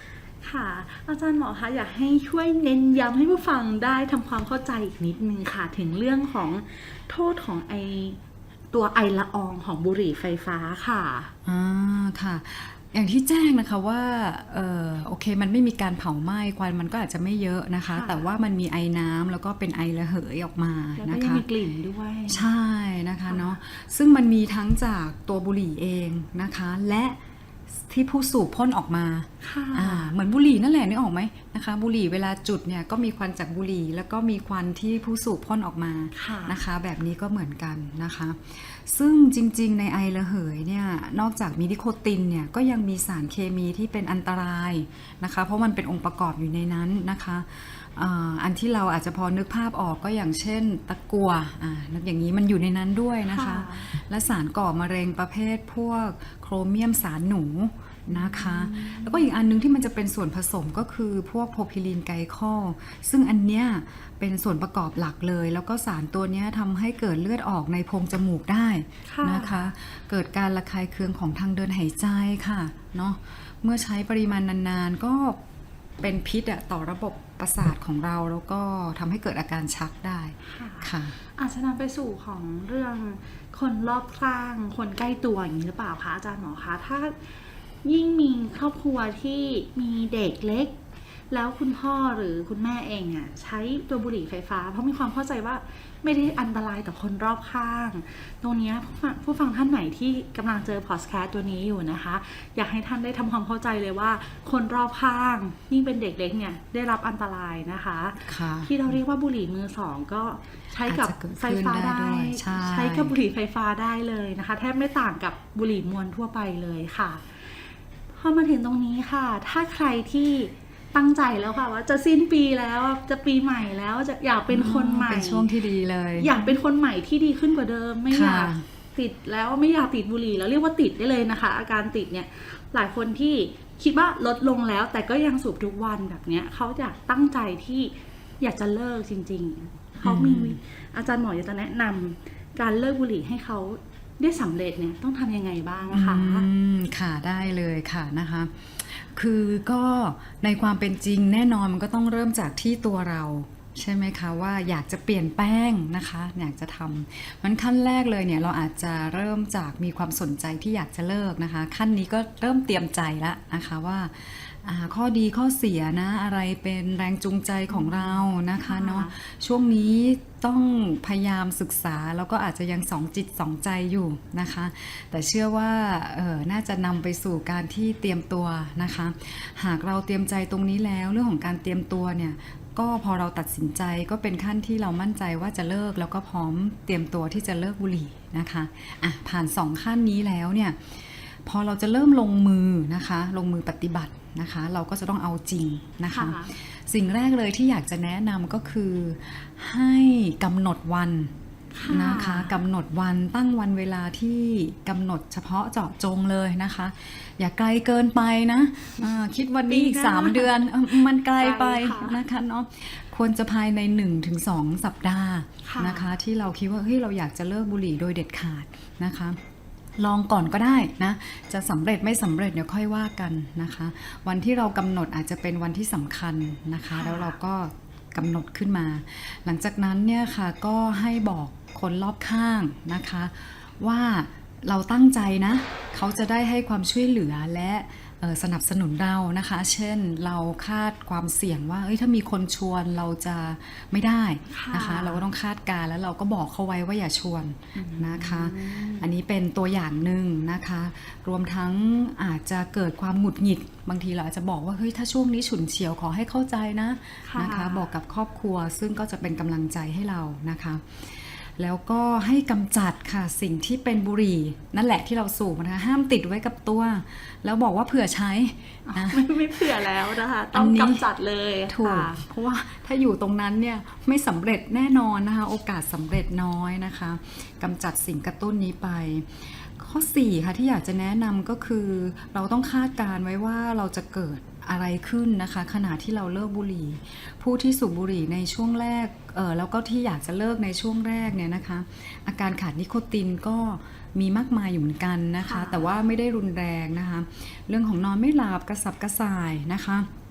ค่ะอาจารย์หมอคะอยากให้ช่วยเน้นย้ำให้ผู้ฟังได้ทำความเข้าใจอีกนิดนึงค่ะ ถึงเรื่องของโทษของไอ ตัวไอละอองของบุหรี่ไฟฟ้าค่ะอ่าค่ะ อย่างที่แจ้งนะคะว่าเออโอเคมันไม่มีการเผาไหม้ควันมันก็อาจจะไม่เยอะนะคะค่ะแต่ว่ามันมีไอน้ำแล้วก็เป็นไอระเหยออกมาแล้วนะก็ยังคะมีกลิ่นด้วย ใช่นะคะค่ะเนาะซึ่งมันมีทั้งจากตัวบุหรี่เองนะคะและ ที่ผู้สูบพ่นออกมาค่ะอ่าเหมือนบุหรี่นั่นแหละนึกออกไหมนะคะ บุหรี่เวลาจุดเนี่ยก็มีควันจากบุหรี่ แล้วก็มีควันที่ผู้สูบพ่นออกมาค่ะนะคะ แบบนี้ก็เหมือนกันนะคะ ซึ่งจริงๆ ในไอระเหยเนี่ยนอกจากมีนิโคตินเนี่ยก็ยังมีสารเคมีที่เป็นอันตรายนะคะ เพราะมันเป็นองค์ประกอบอยู่ในนั้นนะคะ อ่าอันที่เราอาจจะพอนึกภาพออกก็อย่างเช่น ตะกัวอ่าอย่างนี้มันอยู่ในนั้นด้วยนะคะ และสารก่อมะเร็งประเภทพวกโครเมียมสารหนูนะคะ แล้วก็อีกอันนึงที่มันจะเป็นส่วนผสมก็คือพวกโพรพิลีนไกลคอลซึ่งอันเนี้ยเป็นส่วนประกอบหลักเลย แล้วก็สารตัวเนี้ยทำให้เกิดเลือดออกในโพรงจมูกได้ค่ะนะคะ เกิดการระคายเคืองของทางเดินหายใจค่ะเนาะเมื่อใช้ปริมาณนานๆก็เป็นพิษอะต่อระบบ ประสาทของเราแล้วก็ทำให้เกิดอาการชักได้ค่ะค่ะ อาจจะนำไปสู่ของเรื่องคนรอบข้าง คนใกล้ตัวอย่างนี้หรือเปล่าคะอาจารย์หมอคะถ้ายิ่งมีครอบครัวที่มีเด็กเล็ก แล้วคุณพ่อหรือคุณแม่เองอะใช้ตัวบุหรี่ไฟฟ้า เพราะมีความเข้าใจว่า ไม่ได้อันตรายต่อคนรอบข้าง ตรงเนี้ยผู้ฟังผู้ฟังท่านไหนที่กำลังเจอพอดแคสต์ตัวนี้อยู่นะคะ อยากให้ท่านได้ทำความเข้าใจเลยว่า คนรอบข้าง ยิ่งเป็นเด็กเล็กเนี่ยได้รับอันตรายนะคะค่ะที่เราเรียกว่าบุหรี่มือสองก็ใช้กับอาจจะเกิดไฟฟ้าขึ้นได้ได้ด้วยใช่กับบุหรี่ไฟฟ้าได้เลยนะคะ แทบไม่ต่างกับบุหรี่มวลทั่วไปเลยค่ะพอมาถึงตรงนี้ค่ะ ถ้าใครที่ ตั้งใจแล้วค่ะว่าจะสิ้นปีแล้วจะปีใหม่แล้วจะอยากเป็นคนใหม่เป็นช่วงที่ดีเลย อยากเป็นคนใหม่ที่ดีขึ้นกว่าเดิมไม่อค่ะยากติดแล้วไม่อยากติดบุหรี่แล้วเรียกว่าติดได้เลยนะคะ อาการติดเนี่ยหลายคนที่คิดว่าลดลงแล้ว แต่ก็ยังสูบทุกวันแบบเนี้ยเขาอยากตั้งใจที่อยากจะเลิกจริง ๆเขามีวิอาจารย์หมออยากจะแนะนำการเลิกบุหรี่ให้เขาได้สำเร็จเนี่ยต้องทำยังไงบ้างคะอืมค่ะได้เลยค่ะนะคะ คือก็ในความเป็นจริงแน่นอนมันก็ต้องเริ่มจากที่ตัวเราใช่ไหมคะว่าอยากจะเปลี่ยนแป้งนะคะ อยากจะทำมันขั้นแรกเลยเนี่ยเราอาจจะเริ่มจากมีความสนใจที่อยากจะเลิกนะคะ ขั้นนี้ก็เริ่มเตรียมใจแล้วนะคะว่า ข้อดีข้อเสียนะ อะไรเป็นแรงจูงใจของเรานะคะเนาะช่วงนี้ต้องพยายามศึกษาแล้วก็อาจจะยังสองจิตสองใจอยู่นะคะ แต่เชื่อว่าเออน่าจะนำไปสู่การที่เตรียมตัวนะคะ หากเราเตรียมใจตรงนี้แล้วเรื่องของการเตรียมตัวเนี่ยก็พอเราตัดสินใจก็เป็นขั้นที่เรามั่นใจว่าจะเลิกแล้วก็พร้อมเตรียมตัวที่จะเลิกบุหรี่นะคะอะผ่านสองขั้นนี้แล้วเนี่ย พอเราจะเริ่มลงมือนะคะ ลงมือปฏิบัตินะคะ เราก็จะต้องเอาจริงนะคะค่ะสิ่งแรกเลยที่อยากจะแนะนำก็คือให้กำหนดวันค่ะนะคะกำหนดวันตั้งวันเวลาที่กำหนดเฉพาะเจาะจงเลยนะคะ อย่าไกลเกินไปนะอ่าคิดวันนี้อีกปีหน้า3เดือนเออมันไกลไปไกลค่ะนะคะเนาะควรจะภายใน 1-2 สัปดาห์ค่ะนะคะ ที่เราคิดว่าเฮ้ยเราอยากจะเลิกบุหรี่โดยเด็ดขาดนะคะ ลองก่อนก็ได้นะ จะสำเร็จไม่สำเร็จเดี๋ยวค่อยว่ากันนะคะ วันที่เรากำหนดอาจจะเป็นวันที่สำคัญนะคะค่ะแล้วเราก็กำหนดขึ้นมา หลังจากนั้นเนี่ยค่ะก็ให้บอกคนรอบข้างนะคะ ว่าเราตั้งใจนะ เขาจะได้ให้ความช่วยเหลือและเอ่อ สนับสนุนเรานะคะ เช่นเราคาดความเสี่ยงว่าเอ้ยถ้ามีคนชวนเราจะไม่ได้นะคะค่ะเราก็ต้องคาดการณ์แล้วเราก็บอกเขาไว้ว่าอย่าชวนนะคะ อันนี้เป็นตัวอย่างหนึ่งนะคะ รวมทั้งอาจจะเกิดความหงุดหงิด บางทีเราอาจจะบอกว่าเฮ้ยถ้าช่วงนี้ฉุนเฉียวขอให้เข้าใจนะค่ะนะคะ บอกกับครอบครัวซึ่งก็จะเป็นกำลังใจให้เรานะคะ แล้วก็ให้กำจัดค่ะสิ่งที่เป็นบุหรี่ นั่นแหละที่เราสูบนะคะห้ามติดไว้กับตัว แล้วบอกว่าเผื่อใช้นะไม่ไม่เผื่อแล้วนะคะอัต้องนนี้กำจัดเลยถูกค่ะเพราะว่าถ้าอยู่ตรงนั้นเนี่ยไม่สำเร็จแน่นอนนะคะโอกาสสำเร็จน้อยนะคะกำจัดสิ่งกระตุ้นนี้ไปข้อ4ค่ะที่อยากจะแนะนำก็คือ เราต้องคาดการณ์ไว้ว่าเราจะเกิด อะไรขึ้นนะคะ ขณะที่เราเลิกบุหรี่ ผู้ที่สูบบุหรี่ในช่วงแรกเออแล้วก็ที่อยากจะเลิกในช่วงแรกเนี่ยนะคะ อาการขาดนิโคตินก็มีมากมายอยู่เหมือนกันนะคะค่ะแต่ว่าไม่ได้รุนแรงนะคะ เรื่องของนอนไม่หลับกระสับกระส่ายนะคะ